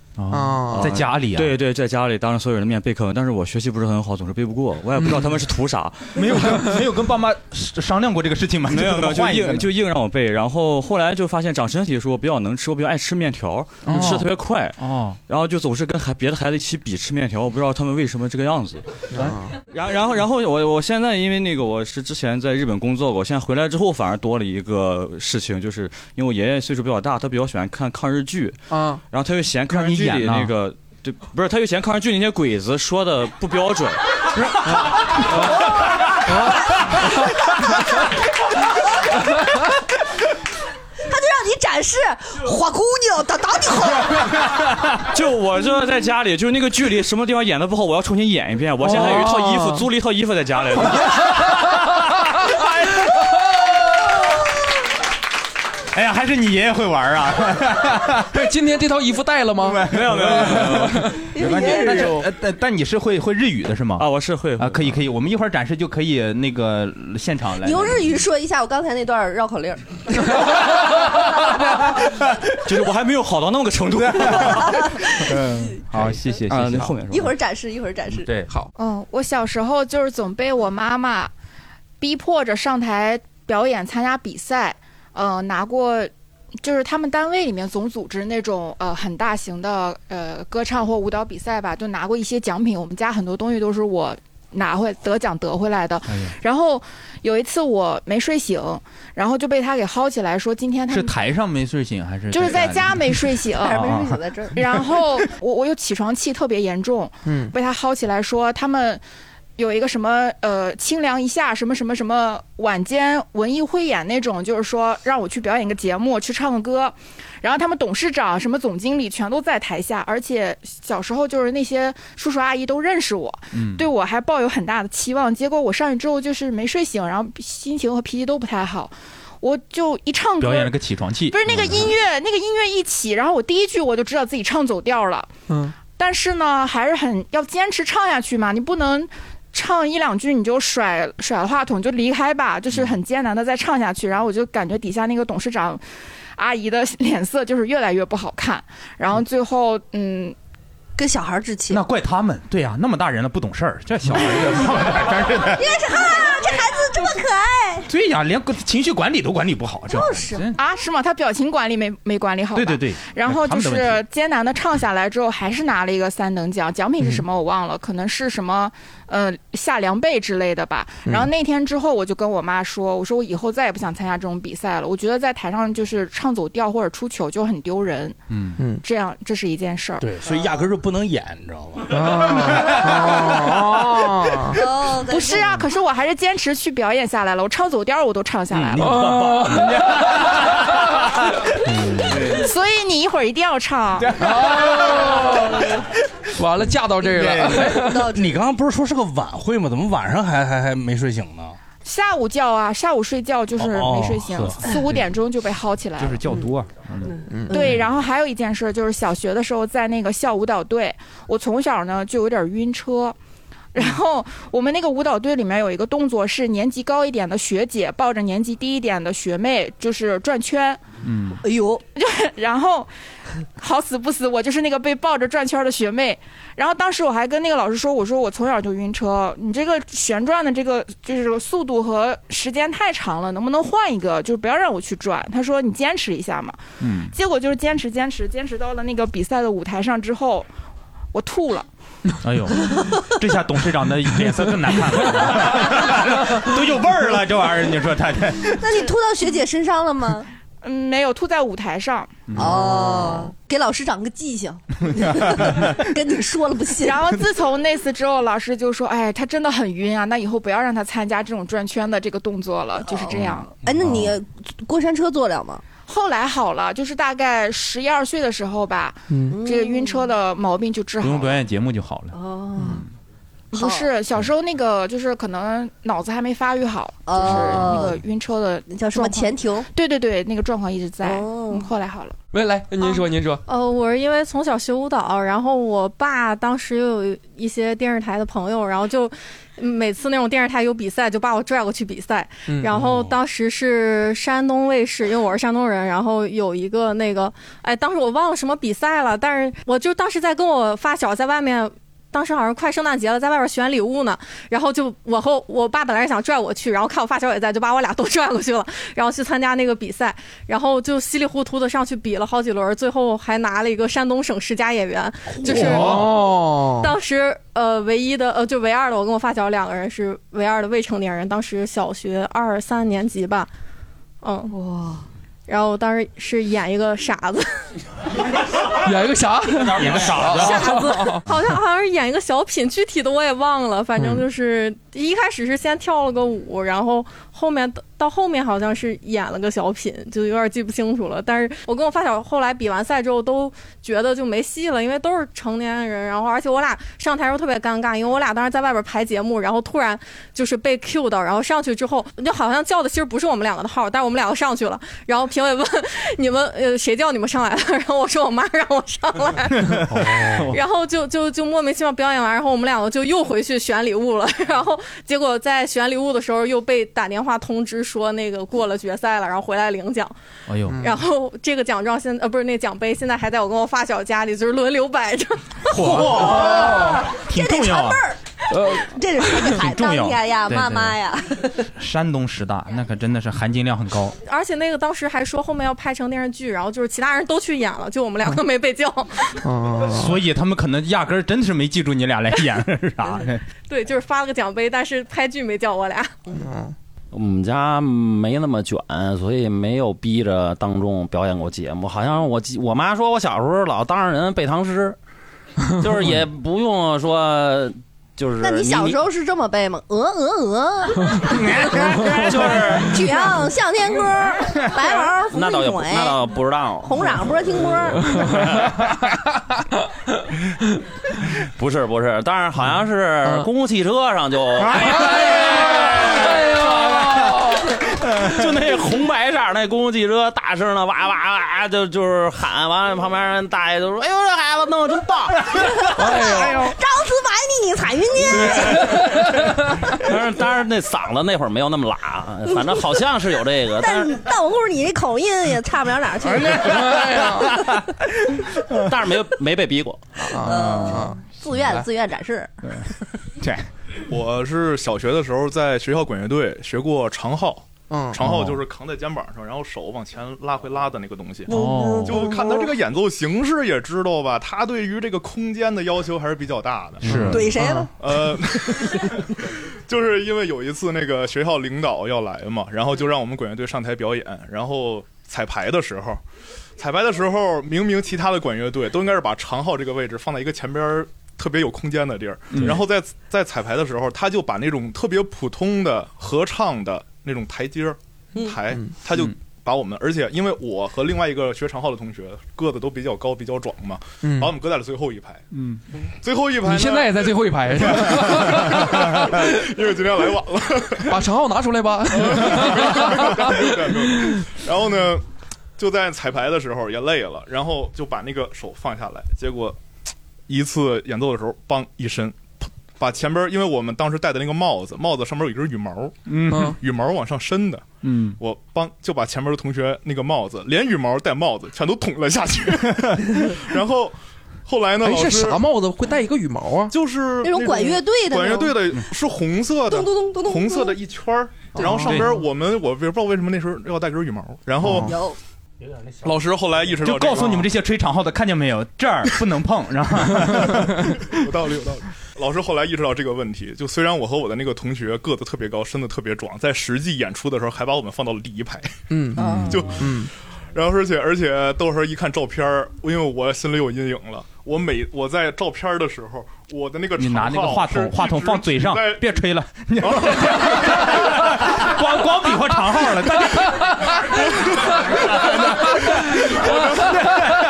哦在家里啊对对，在家里当着所有人的面背课文，但是我学习不是很好，总是背不过，我也不知道他们是图啥， 没有 跟没有跟爸妈商量过这个事情吗？没有这没有，怎么就换一个硬呢就硬让我背，然后后来就发现长身体的时候我比较能吃，我比较爱吃面条，哦吃的特别快，哦，然后就总是跟孩别的孩子一起比吃面条，我不知道他们为什么这个样子。啊然然后然后我我现在因为那个我是之前在日本工作过，现在回来之后反而多了一个事情，就是因为我爷爷岁数比较大，他比较喜欢看抗日剧，啊，然后他又嫌抗日剧让你里演呢那个。对，不是，他又嫌抗日剧里那些鬼子说的不标准，不是他就让你展示花姑娘打打你好， 就我这在家里，就是那个剧里什么地方演的不好，我要重新演一遍。我现在有一套衣服，哦租了一套衣服在家里。哎呀，还是 你爷爷会玩 啊！对，今天这套衣服带了吗？没有没有没关系，但是呃但但你是会会日语的是吗？啊，我是会啊，可以可以，我们一会儿展示就可以那个现场来你。用日语说一下我刚才那段绕口令儿。就是我还没有好到那么个程度。 啊嗯，好，谢谢谢谢。后面一会儿展示，一会儿展示。对，好，嗯，我小时候就是总被我妈妈逼迫着上台表演、参加比赛，呃，拿过。就是他们单位里面总组织那种呃很大型的呃歌唱或舞蹈比赛吧，就拿过一些奖品。我们家很多东西都是我拿回得奖得回来的。嗯然后有一次我没睡醒，然后就被他给薅起来说今天他是们台上没睡醒还是？就是在 家没睡醒，还是没 睡醒在这儿然后我我有起床气特别严重，嗯被他薅起来说他们有一个什么呃清凉一下什么什么什么晚间文艺汇演那种，就是说让我去表演个节目，去唱个歌。然后他们董事长、什么总经理全都在台下，而且小时候就是那些叔叔阿姨都认识我，嗯对我还抱有很大的期望。结果我上去之后就是没睡醒，然后心情和脾气都不太好。我就一唱歌表演了个起床气，嗯不是那个音乐，那个音乐一起，然后我第一句我就知道自己唱走调了。嗯，但是呢，还是很要坚持唱下去嘛，你不能唱一两句你就甩甩了话筒就离开吧，就是很艰难的再唱下去。然后我就感觉底下那个董事长阿姨的脸色就是越来越不好看，然后最后嗯，跟小孩置气，那怪他们，对呀、那么大人了不懂事儿，这小孩儿真是的，是啊，这孩子这么可爱，对呀、连情绪管理都管理不好，这真啊，是吗？他表情管理没没管理好吧，对对对然后他就们的问是艰难的唱下来之后，还是拿了一个三等奖，奖品是什嗯么我忘了，可能是什么呃夏凉被之类的吧。嗯然后那天之后，我就跟我妈说，我说我以后再也不想参加这种比赛了，我觉得在台上就是唱走调或者出糗就很丢人，嗯嗯，这样这是一件事儿。对，所以压根儿就不能演，你知道吗？啊哦 哦，不是啊，可是我还是坚持去表演下来了，我唱走调我都唱下来了。嗯嗯 所以你一会儿一定要 唱。完了嫁到这儿 了。你刚刚不是说是个晚会吗？怎么晚上还还还没睡醒呢？下午觉啊，下午睡觉就是没睡醒哦，四五点钟就被薅起来了。较多，嗯对，然后还有一件事就是小学的时候在那个校舞蹈队，我从小呢就有点晕车。然后我们那个舞蹈队里面有一个动作是年级高一点的学姐抱着年级低一点的学妹，就是转圈。嗯，哎呦， 然后好死不死，我就是那个被抱着转圈的学妹。然后当时我还跟那个老师说：“我说我从小就晕车，你这个旋转的这个就是速度和时间太长了，能不能换一个？就是不要让我去转。”他说：“你坚持一下嘛。”嗯结果就是坚持坚持坚持到了那个比赛的舞台上之后，我吐了。哎呦，这下董事长的脸色更难看了， 都有味儿了，这玩意儿，你说他他那你吐到学姐身上了吗？嗯，没有，吐在舞台上。哦，给老师长个记性， 跟你说了不信。然后自从那次之后，老师就说：“哎，他真的很晕啊，那以后不要让他参加这种转圈的这个动作了。”就是这样。哎，那你过山车坐了吗？后来好了，就是大概十一二岁的时候吧，嗯这个晕车的毛病就治不好用了。表演节目就好了。哦，不是小时候那个，就是可能脑子还没发育好，就是那个晕车的哦叫什么前庭？哦对对对，那个状况一直在。嗯，后来好了。喂，来，您说，您说，呃，我是因为从小学舞蹈，然后我爸当时又有一些电视台的朋友，然后就每次那种电视台有比赛，就把我拽过去比赛。嗯然后当时是山东卫视，因为我是山东人，然后有一个那个，哎，当时我忘了什么比赛了，但是我就当时在跟我发小在外面。当时好像快圣诞节了，在外边选礼物呢，然后就我和我爸本来是想拽我去，然后看我发小也在，就把我俩都拽过去了，然后去参加那个比赛，然后就稀里糊涂的上去比了好几轮，最后还拿了一个山东省十佳演员，就是哦当时呃唯一的呃就唯二的，我跟我发小两个人是唯二的未成年人，当时小学二三年级吧，嗯哇，然后当时是演一个傻子。演一个啥？演个傻 子傻 子，好像好像是演一个小品，具体的我也忘了。反正就是一开始是先跳了个舞，然后后面到后面好像是演了个小品，就有点记不清楚了。但是我跟我发小后来比完赛之后都觉得就没戏了，因为都是成年人，然后而且我俩上台时候特别尴尬，因为我俩当时在外边排节目，然后突然就是被 Q 到，然后上去之后就好像叫的其实不是我们两个的号，但是我们两个上去了， 然后评委问你们呃谁叫你们上来了， 然后我说我妈让我上来。然后就就就莫名其妙表演完，然后我们两个就又回去选礼物了。 然后结果在选礼物的时候又被打电话通知说那个过了决赛了，然后回来领奖。哎呦， 然后这个奖状现呃不是那奖杯现在还在我跟我发小家里，就是轮流摆 着。 嚯，挺重要啊。呃，这得传给孩 挺重子要呀呀对妈对妈对呀山东十大那可真的是含金量很高。 而且那个当时还说后面要拍成电视剧，然后就是其他人都去演了，就我们嗯两个没被叫。 所以他们可能压根儿真的是没记住你俩来演 是啥。对，就是发了个奖杯，但是拍剧没叫我俩。嗯我们家没那么卷，所以没有逼着当众表演过节目。好像我记我妈说我小时候老当着人背唐诗，就是也不用说，就是那你小时候是这么背吗？呃鹅鹅鹅，就是曲项向天歌，白毛浮那倒也云不水，那倒不知 道，红掌拨清波。不是不是，但是好像嗯啊哎是公共汽车上就。哎呀哎就那 红白色儿那公共汽车，大声的哇哇哇，就就是喊，完了旁边人大爷就说：“哎呦，这孩子弄得真棒！”哎呦，朝辞白帝，彩云间。当然当然那嗓子那会儿没有那么拉，反正好像是有这个，但但是是但我估计你这口音也差不了哪儿去。但是没有没被逼过啊。自愿来自愿展示， 对，我是小学的时候在学校管乐队学过长号。嗯长哦号就是扛在肩膀上，然后手往前拉回拉的那个东西。哦就看他这个演奏形式也知道吧，他对于这个空间的要求还是比较大的。是怼谁了？呃， 就是因为有一次那个学校领导要来嘛，然后就让我们管乐队上台表演，然后彩排的时候，彩排的时候明明其他的管乐队都应该是把长号这个位置放在一个前边儿特别有空间的地儿，嗯然后在在彩排的时候，他就把那种特别普通的合唱的那种台阶儿台，嗯他就。把我们，而且因为我和另外一个学长号的同学个子都比较高、比较壮嘛，嗯把我们搁在了最后一排。嗯，最后一排呢，你现在也在最后一 排是吧？ 因为今天来晚了，把长号拿出来 吧。 然后呢，就在彩排的时候也累了，然后就把那个手放下来，结果一次演奏的时候，梆一伸，噗把前边儿，因为我们当时戴的那个帽子，帽子上面有一根羽毛，嗯羽毛往上伸的，嗯，我帮就把前面的同学那个帽子，连羽毛带帽子全都捅了下去， 然后。后来呢？哎，老这师啥帽子会戴一个羽毛啊？嗯就是那种管乐队的那种管乐队的是红色的，红色的一圈儿，然后上边我们我也不知道为什么那时候要带根羽毛，然后哦有老师后来意识到这就个告诉你们这些吹长号的，看见没有，这儿不能碰，然后 有道理有道理。老师后来意识到这个问题，就虽然我和我的那个同学个子特别高，身子特别壮，在实际演出的时候还把我们放到了第一排，嗯哦就 嗯，然后而且而且到时候一看照片儿，因为我心里有阴影了。我每我在照片儿的时候，我的那个你拿那个长号话是筒，话筒放嘴上一直举在，别吹 了， 你光光比划长号了，大家哎